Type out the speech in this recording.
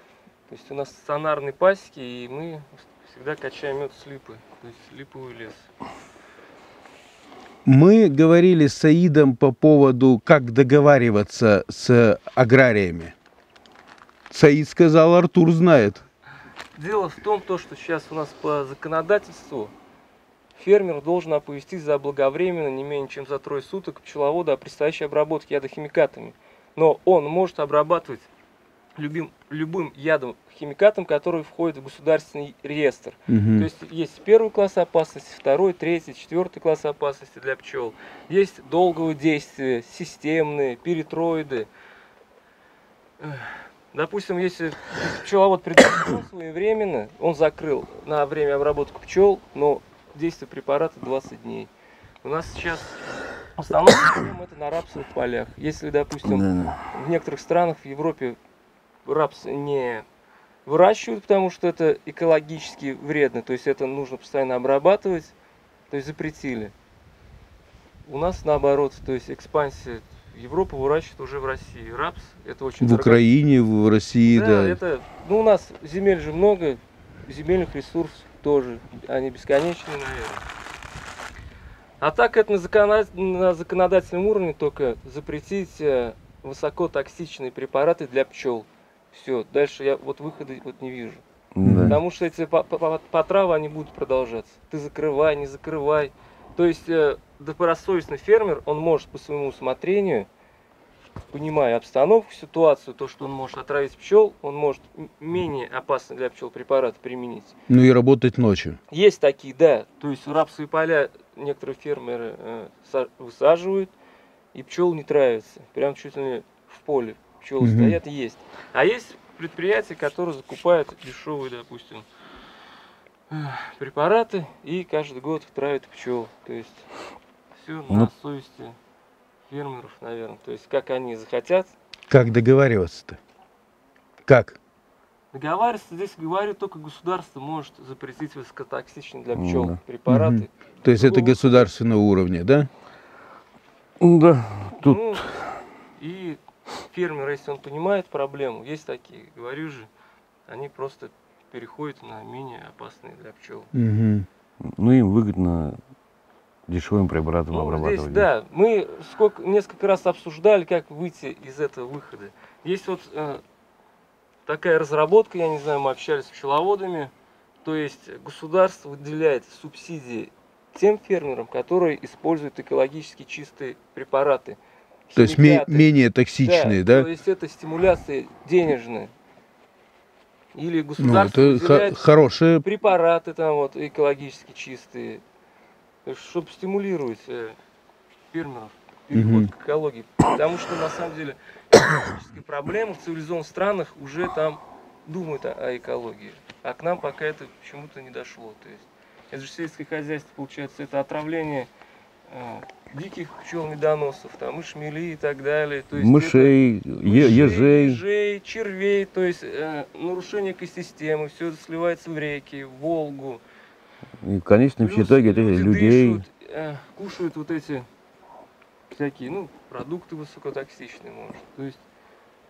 То есть у нас стационарные пасеки, и мы всегда качаем мед с липы. То есть липовый лес. Мы говорили с Саидом по поводу, как договариваться с аграриями. Саид сказал, Артур знает. Дело в том, то, что сейчас у нас по законодательству фермер должен оповестить заблаговременно, не менее чем за трое суток, пчеловода о предстоящей обработке ядохимикатами. Но он может обрабатывать любим, любым ядом химикатом, который входит в государственный реестр. Мгм. То есть есть первый класс опасности, второй, третий, четвертый класс опасности для пчел. Есть долгого действия, системные, перитроиды. Допустим, если пчеловод предупредил своевременно, он закрыл на время обработки пчел, но действие препарата 20 дней. У нас сейчас основной проблема это на рапсовых полях. Если, допустим, Да-да. в некоторых странах в Европе рапс не выращивают, потому что это экологически вредно, то есть это нужно постоянно обрабатывать, то есть запретили. У нас наоборот, то есть экспансия в Европу выращивают уже в России. Рапс это очень В дорого- Украине, в России, да, да. это, ну у нас земель же много, земельных ресурсов тоже, они бесконечные, наверное. А так это на, закона- на законодательном уровне только запретить э, высокотоксичные препараты для пчел. Все, дальше я вот выхода вот не вижу. Да. Потому что эти по- по- по- потравы, они будут продолжаться. Ты закрывай, не закрывай. То есть э, добросовестный фермер, он может по своему усмотрению, понимая обстановку, ситуацию, то, что он может отравить пчел, он может менее опасный для пчел препарат применить. Ну и работать ночью. Есть такие, да. То есть рапсовые поля некоторые фермеры э, са- высаживают, и пчел не травятся. Прям чуть ли в поле пчелы Мгм. стоят есть. А есть предприятия, которые закупают дешевые, допустим, препараты и каждый год травят пчел. То есть все Ну. на совести фермеров, наверное. То есть как они захотят, Как договариваться-то? Как? Договариваться здесь, говорю, только государство может запретить высокотоксичные для пчел Да. препараты. Мгм. То есть это Другого- государственного уровня, да? Да, тут Ну, и фермер, если он понимает проблему, есть такие, говорю же, они просто переходят на менее опасные для пчел. Мгм. ну, им выгодно дешевым препаратом Ну, обрабатывать. здесь, да, мы сколько, несколько раз обсуждали, как выйти из этого выхода. Есть вот э, такая разработка, я не знаю, мы общались с пчеловодами, то есть государство выделяет субсидии тем фермерам, которые используют экологически чистые препараты. То есть менее токсичные, да? То есть это стимуляция денежная. Или Ну, государство это х- выделяет хорошее. препараты там вот экологически чистые, чтобы стимулировать э, фермеров переход Мгм. к экологии. Потому что на самом деле экологические проблемы в цивилизованных странах уже там думают о, о экологии. А к нам пока это почему-то не дошло. То есть это же сельское хозяйство, получается, это отравление диких пчел медоносов, там и шмели и так далее. То есть Мышей, мышей, ежей. ежей, червей, то есть э, нарушение экосистемы, все это сливается в реки, в Волгу. И в конечном Плюс итоге это людей. дышат, э, кушают вот эти всякие, ну, продукты высокотоксичные, может. То есть